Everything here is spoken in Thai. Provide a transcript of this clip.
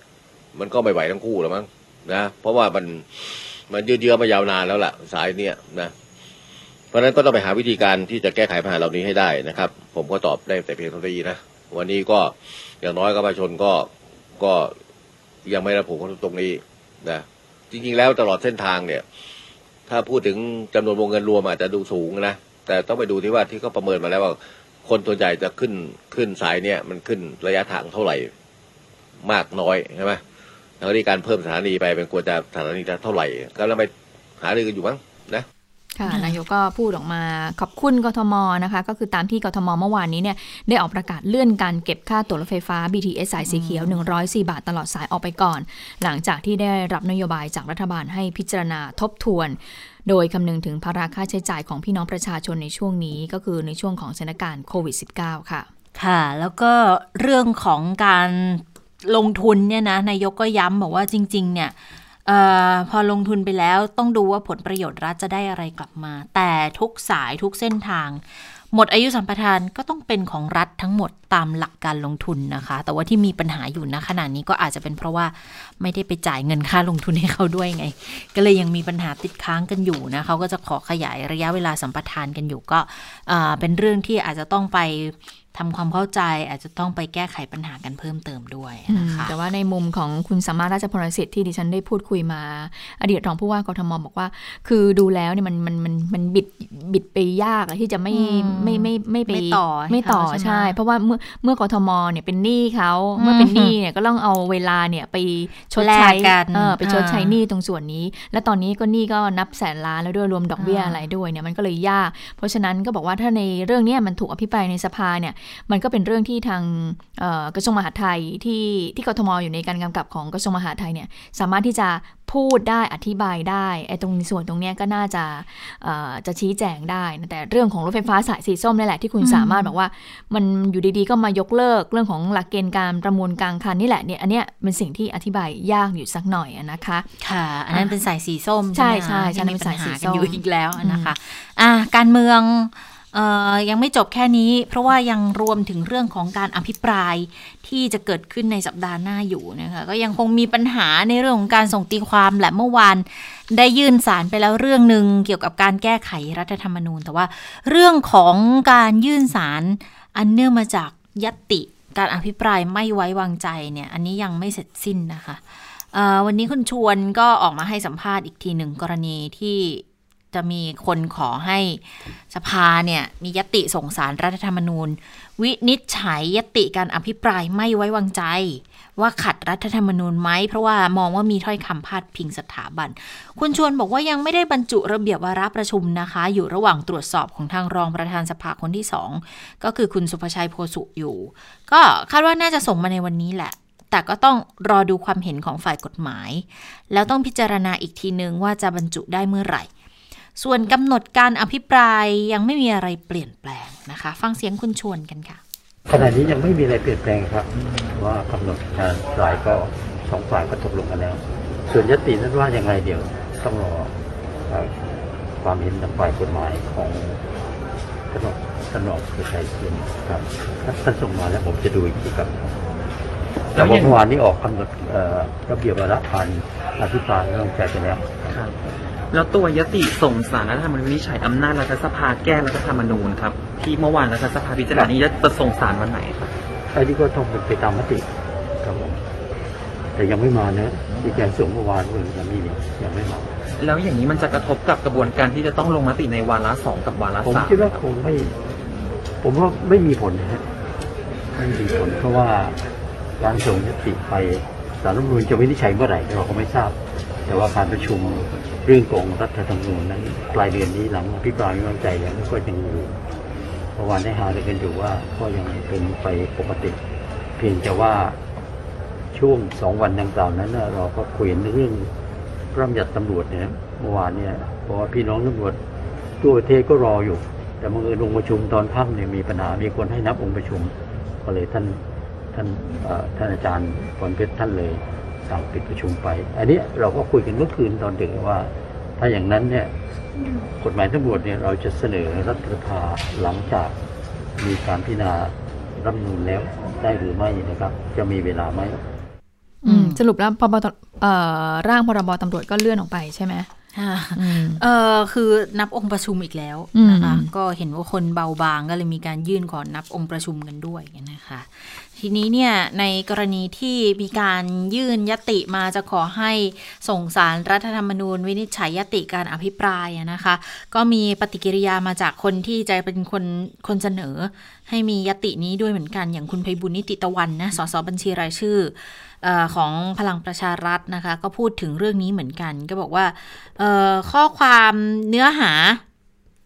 มันก็ไม่ไหวทั้งคู่หรอมั้งนะเพราะว่ามันมันยืดเยื้อมายาวนานแล้วล่ะ สายเนี้ยนะเพราะฉะนั้นก็ต้องไปหาวิธีการที่จะแก้ไขปัญหาเหล่านี้ให้ได้นะครับ ผมก็ตอบได้แต่เพียงเท่านี้นะวันนี้ก็อย่างน้อยก็ประชาชนก็ก็ยังไม่รับผลกระทบตรงนี้นะจริงๆแล้วตลอดเส้นทางเนี่ย ถ้าพูดถึงจำนวนวงเงินรวมอาจจะดูสูงนะ แต่ต้องไปดูที่ว่าที่เขาประเมินมาแล้วว่า คนตัวใหญ่จะขึ้นขึ้นสายเนี่ยมันขึ้นระยะทางเท่าไหร่มากน้อยใช่ไหมแล้วที่การเพิ่มสถานีไปเป็นควรจะสถานีละเท่าไหร่ ก็แล้วไปหารือกันอยู่มั้งนะ ค่ะนายกก็พูดออกมาขอบคุณกทมนะคะ ก็คือตามที่กทมเมื่อวานนี้เนี่ยได้ออกประกาศเลื่อนการเก็บค่าตั๋วรถไฟฟ้า BTS สายสีเขียว 104 บาทตลอดสายออกไปก่อน หลังจากที่ได้รับนโยบายจากรัฐบาลให้พิจารณาทบทวน โดยคำนึงถึงภาระค่าใช้จ่ายของพี่น้องประชาชนในช่วงนี้ก็คือในช่วงของสถานการณ์โควิด -19 ค่ะ ค่ะ แล้วก็เรื่องของการลงทุนเนี่ยนะนายกก็ย้ำบอกว่าจริง ๆ เนี่ยเออพอลงทุนไปแล้วต้องดูว่าผลประโยชน์รัฐจะได้อะไรกลับมา แต่ทุกสายทุกเส้นทาง หมดอายุสัมปทานก็ต้องเป็นของรัฐทั้งหมดตามหลักการลงทุนนะคะ แต่ว่าที่มีปัญหาอยู่นะขณะนี้ก็อาจจะเป็นเพราะว่าไม่ได้ไปจ่ายเงินค่าลงทุนให้เขาด้วยไง ก็เลยยังมีปัญหาติดค้างกันอยู่นะเขาก็จะขอขยายระยะเวลาสัมปทานกันอยู่ก็เอ่อเป็นเรื่องที่อาจจะต้องไปทำความเข้าใจอาจจะต้องไปแก้ไขปัญหากันเพิ่มเติมด้วยนะคะแต่ว่าในมุมของคุณสามารถราชพลสิทธิ์ที่ดิฉันได้พูดคุยมา อดีตรองผู้ว่ากทมบอกว่า คือดูแล้วเนี่ยมันมันมันมันบิดบิดไปยากอะที่จะไม่อืมไม่ไม่ไม่ไปไม่ต่อให้ไม่ต่อเขาใช่ไหมใช่ เพราะว่าเมื่อเมื่อกทมเนี่ยเป็นหนี้เขาเมื่อเป็นหนี้เนี่ยก็ต้องเอาเวลาเนี่ยไปชดใช้แลกกันเออไปชดใช้อ่าหนี้ตรงส่วนนี้ และตอนนี้ก็หนี้ก็นับแสนล้านแล้วด้วยรวมดอกเบี้ยอ่าอะไรด้วยเนี่ยมันก็เลยยาก เพราะฉะนั้นก็บอกว่าถ้าในเรื่องเนี้ยมันถูกอภิปรายในสภาเนี่ยมันก็เป็นเรื่องที่ทางเอ่อกระทรวงมหาดไทยที่ที่กทมอยู่ในการกำกับของกระทรวงมหาดไทยเนี่ยสามารถที่จะพูดได้อธิบายได้ไอ้ตรงส่วนตรงเนี้ยก็น่าจะเอ่อจะชี้แจงได้นะแต่เรื่องของรถไฟฟ้าสายสีส้มนี่แหละที่คุณอืมสามารถบอกว่า มันอยู่ดีๆก็มายกเลิกเรื่องของหลักเกณฑ์การประมูลกลางคันนี่แหละเนี่ยอันเนี้ยเป็นสิ่งที่อธิบายยากอยู่สักหน่อยอะนะคะ ค่ะ อันนั้นเป็นสายสีส้มใช่ไหมใช่คะใช่ยังมีเป็นปัสาญยสีหาส้กันมอยู่อีกแล้วนะคะอะการเมืองเอ่อ ยังไม่จบแค่นี้ เพราะว่ายังรวมถึงเรื่องของการอภิปรายที่จะเกิดขึ้นในสัปดาห์หน้าอยู่นะคะก็ยังคงมีปัญหาในเรื่องของการส่งตีความแหละเมื่อวานได้ยื่นสารไปแล้วเรื่องหนึ่งเกี่ยวกับการแก้ไขรัฐธรรมนูญ แต่ว่าเรื่องของการยื่นสารอันเนื่องมาจากยติการอภิปรายไม่ไว้วางใจเนี่ยอันนี้ยังไม่เสร็จสิ้นนะคะวันนี้คุณชวนก็ออกมาให้สัมภาษณ์อีกทีหนึ่งกรณีที่ จะมีคนขอให้สภาเนี่ย มียติส่งสารรัฐธรรมนูญ วินิจฉัยยติการอภิปรายไม่ไว้วางใจ ว่าขัดรัฐธรรมนูญไหม เพราะว่ามองว่ามีถ้อยคำพาดพิงสถาบัน คุณชวนบอกว่ายังไม่ได้บรรจุระเบียบวาระประชุมนะคะ อยู่ระหว่างตรวจสอบของทางรองประธานสภาคนที่สองก็คือคุณสุภชัยโพสุอยู่ ก็คาดว่าน่าจะส่งมาในวันนี้แหละแต่ก็ต้องรอดูความเห็นของฝ่ายกฎหมาย แล้วต้องพิจารณาอีกทีนึงว่าจะบรรจุได้เมื่อไหร่ ส่วนกำหนดการอภิปรายยังไม่มีอะไรเปลี่ยนแปลงนะคะ ฟังเสียงคุณชวนกันค่ะ ขณะนี้ยังไม่มีอะไรเปลี่ยนแปลงครับ ว่ากำหนดการฝ่ายก็สองฝ่ายก็ตกลงกันแล้ว ส่วนยตินั้นว่ายังไงเดี๋ยวต้องรอความเห็นทางฝ่ายกฎหมายของท่านองท่านองคือใครเขียนครับถ้าท่านส่งมาแล้วผมจะดูอีกทีครับแต่ว่าเมื่อวานนี้ออกกำหนดระเบียบวาระพันอภิปรายเรื่องใจไปแล้ว แล้วตัวยติส่งสารรัฐธรรมนูญวินิจฉัยอำนาจรัฐสภาแก้รัฐธรรมนูญครับ ที่เมื่อวานรัฐสภาพิจารณานี้จะส่งสารวันไหนครับอันนี้ก็ต้องเป็นไปตามมติกับแต่ยังไม่มานะที่แกส่งเมื่อวานเลยยังไม่มียังไม่มาแล้วอย่างนี้มันจะกระทบกับกระบวนการที่จะต้องลงมติในวาระสองกับวาระผมสามคิดว่าคงไม่ ผมว่าไม่มีผลนะฮะไม่มีผลเพราะว่าการส่งยติไปสารรัฐธรรมนูญจะวินิจฉัยเมื่อไหร่เราก็ไม่ทราบ แต่ว่าการประชุม เรื่องของรัฐธรรมนูญนั้นปลายเดือนนี้หลังอภิปรายไม่ไว้วางใจยังไม่ค่อยยังอยู่เมื่อวานได้หารือกันอยู่ว่าก็ยังเป็นไปปกติ เพียงแต่ว่าช่วงสองวันดังกล่าวนั้นเราก็คุยในเรื่องระราชบัญญัติตำรวจเนี่ยเมื่อวานเนี่ยเพราะว่าพี่น้องตำรวจทั่วประเทศก็รออยู่ แต่บังเอิญองประชุมตอนค่ำเนี่ยมีปัญหามีคนให้นับองค์ประชุม ก็เลยท่านท่านเอ่อท่านอาจารย์พรเพชรท่านเลย สั่งปิดประชุมไป อันนี้เราก็คุยกันเมื่อคืนตอนดึกว่า ถ้าอย่างนั้นเนี่ยกฎหมายตำรวจเนี่ยเราจะเสนอรัฐสภาหลังจากมีการพิจารณารัฐธรรมนูญแล้วได้หรือไม่นะครับ จะมีเวลาไหมอืมสรุปแล้วพบตเอ่อร่างพรบตำรวจก็เลื่อนออกไปใช่ไหมค่ะอืมเออคือนับองค์ประชุมอีกแล้วอืมนะคะก็เห็นว่าคนเบาบางก็เลยมีการยื่นขอนับองค์ประชุมกันด้วยนะคะ ทีนี้เนี่ยในกรณีที่มีการยื่นยติมาจะขอให้ส่งสารรัฐธรรมนูญ วินิจฉัยยติการอภิปรายนะคะ ก็มีปฏิกิริยามาจากคนที่จะเป็นคนคนเสนอ ให้มียตินี้ด้วยเหมือนกันอย่างคุณไพบุญนิติตะวันนะสสบัญชีรายชื่ออของพลังประชารัฐนะคะ ก็พูดถึงเรื่องนี้เหมือนกัน ก็บอกว่าข้อความเนื้อหา